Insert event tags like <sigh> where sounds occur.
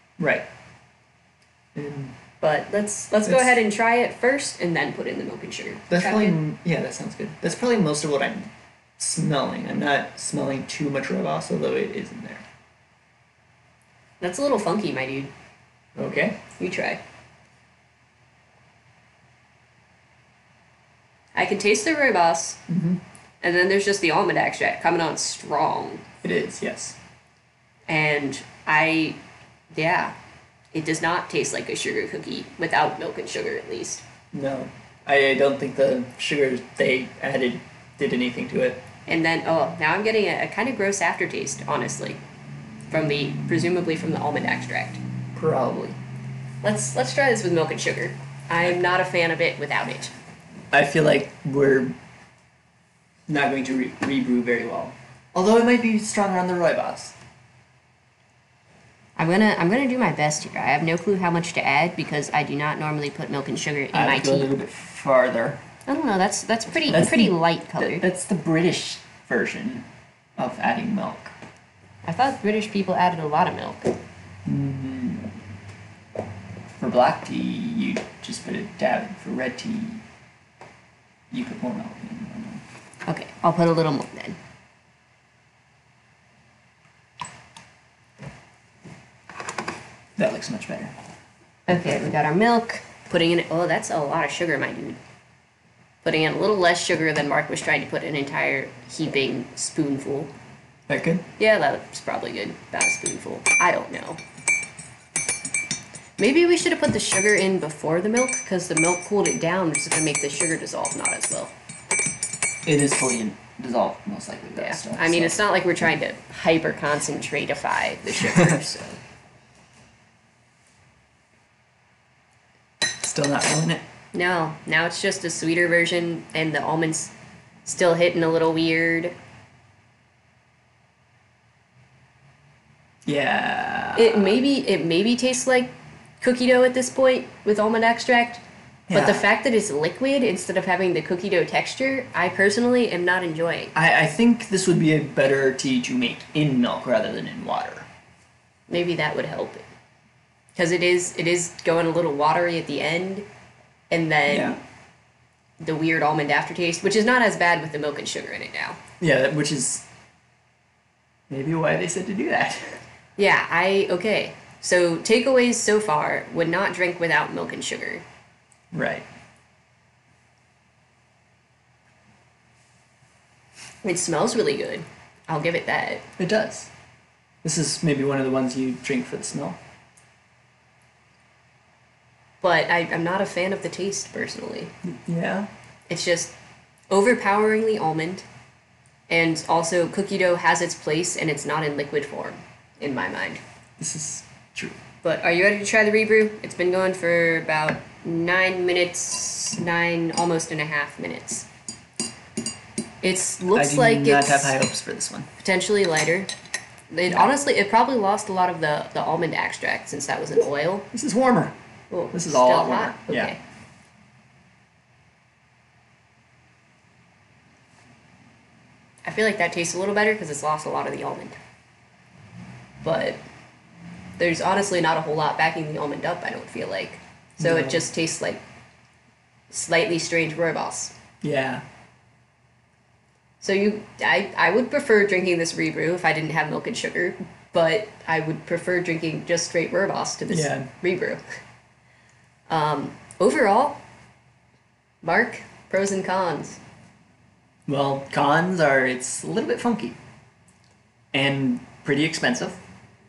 Right. And But let's let's go It's- ahead and try it first, and then put in the milk and sugar. That's Sound probably good? yeah. That sounds good. That's probably most of what I'm smelling. I'm not smelling too much rooibos, although it is in there. that's a little funky, my dude. Okay. You try. I can taste the rooibos, Mhm. and then there's just the almond extract coming on strong. It is. Yes. And I, yeah, it does not taste like a sugar cookie without milk and sugar, at least. No, I don't think the sugar they added did anything to it. And then, oh, now I'm getting a, a kind of gross aftertaste, honestly, from the presumably from the almond extract. Probably. Let's let's try this with milk and sugar. I'm not a fan of it without it. I feel like we're not going to re- rebrew very well. Although it might be stronger on the rooibos. I'm gonna I'm gonna do my best here. I have no clue how much to add because I do not normally put milk and sugar in my I'd go a tea. little bit farther. I don't know. That's that's pretty That's pretty the- light colored. That's the British version of adding milk. I thought British people added a lot of milk. Mm. For black tea, you just put a dab. in. For red tea, you put more milk in. Okay, I'll put a little more then. That looks much better. Okay, we got our milk. Putting in oh, that's a lot of sugar, my dude. Putting in a little less sugar than Mark was trying to put an entire heaping spoonful. That good? Yeah, that's probably good. About a spoonful. I don't know. Maybe we should have put the sugar in before the milk because the milk cooled it down, which is going to make the sugar dissolve not as well. It is fully in- dissolved, most likely. that Yeah. stuff, I mean, so- it's not like we're trying to hyper concentrateify the sugar, so. Still not feeling it. No, now it's just a sweeter version, and the almonds still hitting a little weird. Yeah. It maybe it maybe tastes like cookie dough at this point with almond extract, but Yeah. the fact that it's liquid instead of having the cookie dough texture, I personally am not enjoying. I, I think this would be a better tea to make in milk rather than in water. Maybe that would help, because it is it is going a little watery at the end, and then Yeah. the weird almond aftertaste, which is not as bad with the milk and sugar in it now. Yeah, that- which is maybe why they said to do that. <laughs> Yeah, I okay. So takeaways so far would not drink without milk and sugar. Right. It smells really good. I'll give it that. It does. This is maybe one of the ones you drink for the smell. But I, I'm not a fan of the taste personally. Yeah. It's just overpoweringly almond, and also cookie dough has its place and it's not in liquid form, in my mind. This is true. But are you ready to try the rebrew? It's been going for about nine minutes, nine almost and a half minutes. It's looks I do like not it's have high hopes for this one. potentially lighter. It honestly, it probably lost a lot of the, the almond extract since that was an oil. This is warmer. Oh, This is still all hot. warmer. Okay. Yeah. I feel like that tastes a little better because it's lost a lot of the almond. But there's honestly not a whole lot backing the almond up. I don't feel like. So No. it just tastes like slightly strange rooibos. Yeah. So you, I, I would prefer drinking this rebrew if I didn't have milk and sugar, but I would prefer drinking just straight rooibos to this Yeah. rebrew. Um, overall, Mark, pros and cons. Well, cons are it's a little bit funky and pretty expensive.